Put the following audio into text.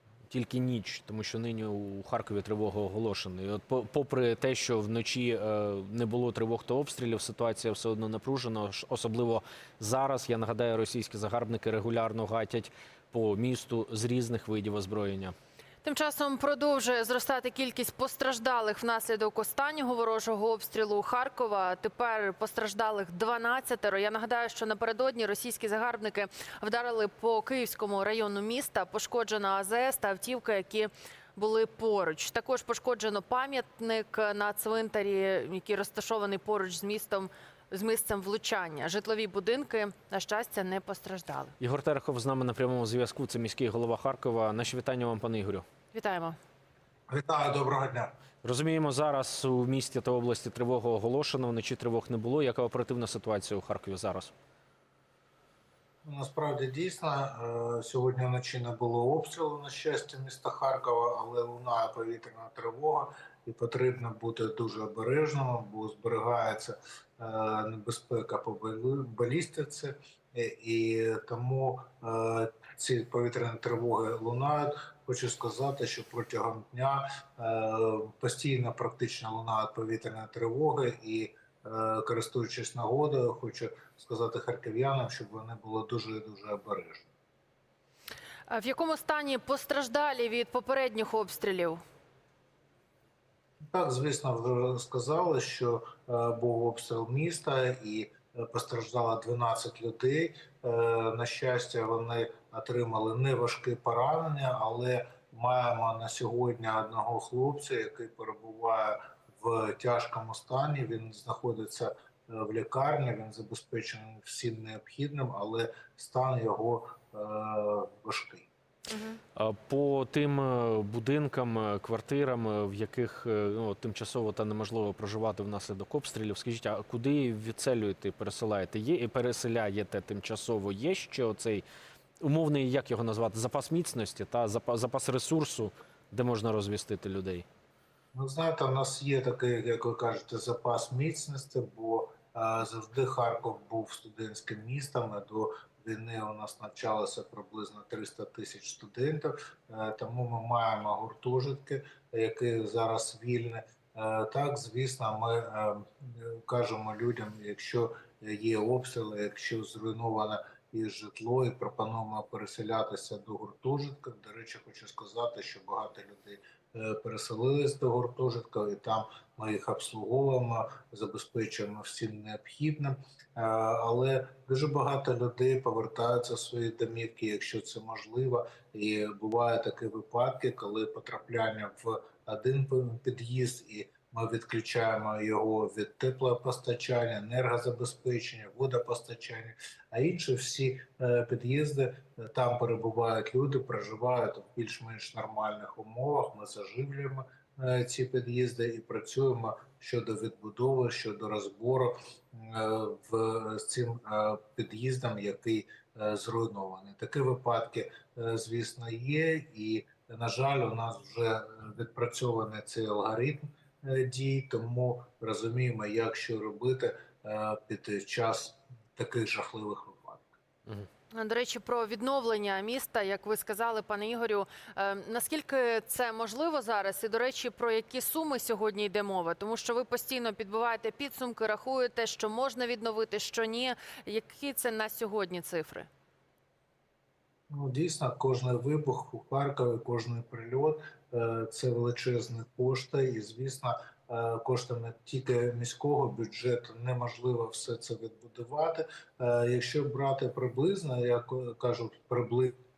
Тільки ніч, тому що нині у Харкові тривога оголошена. І от по- попри те, що вночі е, не було тривог та обстрілів, ситуація все одно напружена. Особливо зараз. Я нагадаю, російські загарбники регулярно гатять по місту з різних видів озброєння. Тим часом продовжує зростати кількість постраждалих внаслідок останнього ворожого обстрілу Харкова. Тепер постраждалих 12. Я нагадаю, що напередодні російські загарбники вдарили по Київському району міста. Пошкоджена АЗС та автівка, які були поруч. Також пошкоджено пам'ятник на цвинтарі, який розташований поруч з містом. З місцем влучання житлові будинки на щастя не постраждали. Ігор Терехов з нами на прямому зв'язку. Це міський голова Харкова. Наші вітання вам, пане Ігорю. Вітаємо. Вітаю, доброго дня. Розуміємо, зараз у місті та області тривога оголошена. Вночі тривог не було. Яка оперативна ситуація у Харкові зараз? Насправді дійсно е, сьогодні вночі не було обстрілу на щастя міста Харкова, але лунає повітряна тривога, і потрібно бути дуже обережним, бо зберігається е, небезпека по балістиці, і, і тому е, ці повітряні тривоги лунають. Хочу сказати, що протягом дня е, постійно практично лунають повітряні тривоги і. Е, Користуючись нагодою, хочу сказати харків'янам, щоб вони були дуже дуже обережні. В якому стані постраждалі від попередніх обстрілів? Так, звісно, вже сказали, що е, був обстріл міста і е, постраждало 12 людей. На щастя, вони отримали неважкі поранення, але маємо на сьогодні одного хлопця, який перебуває в тяжкому стані. Він знаходиться е, в лікарні, він забезпечений всім необхідним, але стан його е, важкий. А По тим е, будинкам, квартирам, в яких ну, тимчасово та неможливо проживати внаслідок обстрілів, скажіть, а куди відселюєте, пересилаєте? Є і переселяєте тимчасово? Є ще оцей умовний, як його назвати, запас міцності та запас, запас ресурсу, де можна розвістити людей? Ну, знаєте, у нас є такий, як ви кажете, запас міцності, бо е, завжди Харків був студентським містом. До війни у нас навчалося приблизно 300 тисяч студентів. Е, тому ми маємо гуртожитки, які зараз вільні. Е, так, звісно, ми е, кажемо людям, якщо є обстріли, якщо зруйноване і житло, і пропонуємо переселятися до гуртожитків. До речі, хочу сказати, що багато людей е, переселились до гуртожитка, і там ми їх обслуговуємо, забезпечуємо всім необхідним. Е, Але дуже багато людей повертаються в свої домівки, якщо це можливо. І бувають такі випадки, коли потрапляння в один під'їзд і ми відключаємо його від теплопостачання, енергозабезпечення, водопостачання, а інші всі е, під'їзди е, там перебувають люди, проживають в більш-менш нормальних умовах. Ми заживлюємо е, ці під'їзди і працюємо щодо відбудови, щодо розбору в цим під'їздом, який зруйнований. Такі випадки, звісно, є, і на жаль, у нас вже відпрацьований цей алгоритм дій, тому розуміємо, як що робити е, під час таких жахливих випадків. До речі, про відновлення міста, як ви сказали, пане Ігорю, е, наскільки це можливо зараз? І до речі, про які суми сьогодні йде мова? Тому що ви постійно підбиваєте підсумки, рахуєте, що можна відновити, що ні. Які це на сьогодні цифри? Ну, дійсно, кожний вибух у Харкові, кожний прильот е, це величезні кошти, і звісно, е, коштами тільки міського бюджету неможливо все це відбудувати. Е, Якщо брати приблизно, як кажуть, приблизно.